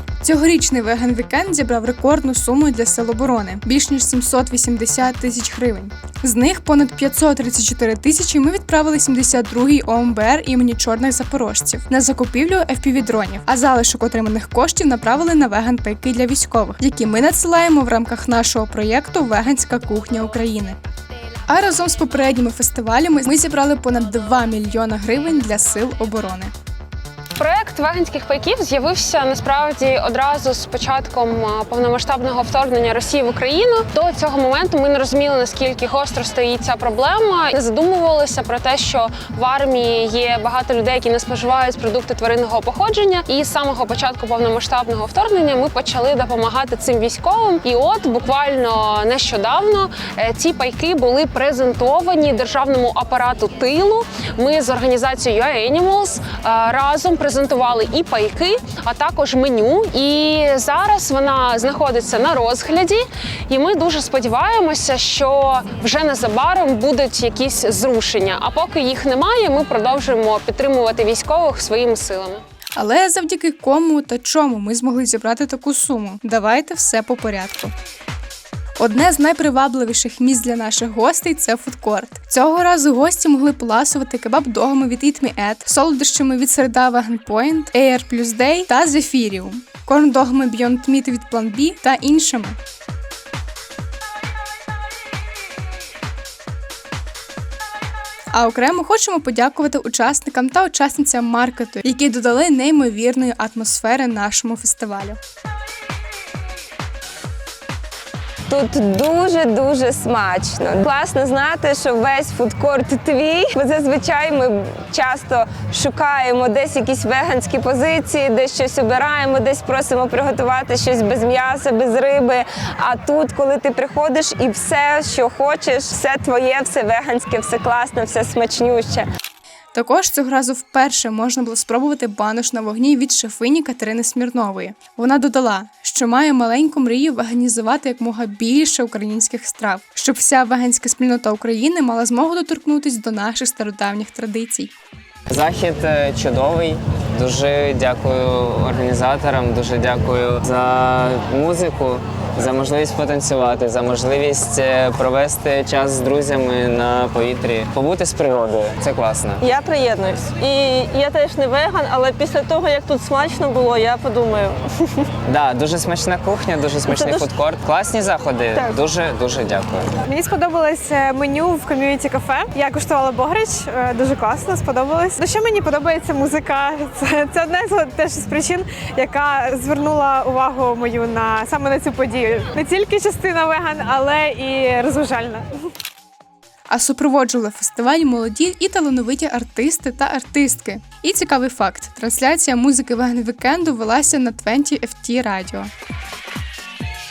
Цьогорічний Веген Вікенд зібрав рекордну суму для Сил оборони більш ніж 780 тисяч гривень. З них понад 534 тисячі ми відправили 72-й ОМБР імені чорних запорожців на закупівлю FPV-дронів, а залишок отриманих коштів направили на веган пайки для військових, які ми надсилаємо в рамках нашого проєкту Веганська кухня України. А разом з попередніми фестивалями ми зібрали понад 2 мільйона гривень для сил оборони. Проект веганських пайків з'явився насправді одразу з початком повномасштабного вторгнення Росії в Україну. До цього моменту ми не розуміли наскільки гостро стоїть ця проблема. Не задумувалися про те, що в армії є багато людей, які не споживають продукти тваринного походження. І з самого початку повномасштабного вторгнення ми почали допомагати цим військовим. І от буквально нещодавно е, ці пайки були презентовані державному апарату тилу. Ми з організацією Animals е, разом презентували і пайки, а також меню. І зараз вона знаходиться на розгляді. І ми дуже сподіваємося, що вже незабаром будуть якісь зрушення. А поки їх немає, ми продовжуємо підтримувати військових своїми силами. Але завдяки кому та чому ми змогли зібрати таку суму? Давайте все по порядку. Одне з найпривабливіших місць для наших гостей це фудкорт. Цього разу гості могли поласувати кебаб-догами від Eat Me солодощами від Vegan Point, Air Plus Day та Zephyrium, корн-догами Beyond Meat від Plan B та іншими. А окремо хочемо подякувати учасникам та учасницям маркету, які додали неймовірної атмосфери нашому фестивалю. Тут дуже дуже смачно. Класно знати, що весь фудкорт твій. Бо зазвичай ми часто шукаємо десь якісь веганські позиції, десь щось обираємо, десь просимо приготувати щось без м'яса, без риби. А тут, коли ти приходиш і все, що хочеш, все твоє, все веганське, все класне, все смачнюще. Також цього разу вперше можна було спробувати банош на вогні від шефині Катерини Смірнової. Вона додала, що має маленьку мрію веганізувати якмога більше українських страв, щоб вся веганська спільнота України мала змогу доторкнутись до наших стародавніх традицій. Захід е, чудовий. Дуже дякую організаторам, дуже дякую за музику, за можливість потанцювати, за можливість е, провести час з друзями на повітрі, побути з природою. Це класно. Я приєднуюсь. І я теж не веган, але після того, як тут смачно було, я подумаю. Да, дуже смачна кухня, дуже смачний дуже- фудкорт. Класні заходи. Так. Дуже дуже дякую. Мені сподобалось е, меню в ком'юніті кафе. Я куштувала богрич, е, дуже класно, сподобалось. Ну що мені подобається музика. Це, це одна з теж з причин, яка звернула увагу мою на саме на цю подію. Не тільки частина веган, але і розважальна. А супроводжували фестиваль молоді і талановиті артисти та артистки. І цікавий факт: трансляція музики Веген Вікенду велася на 20 FT Радіо.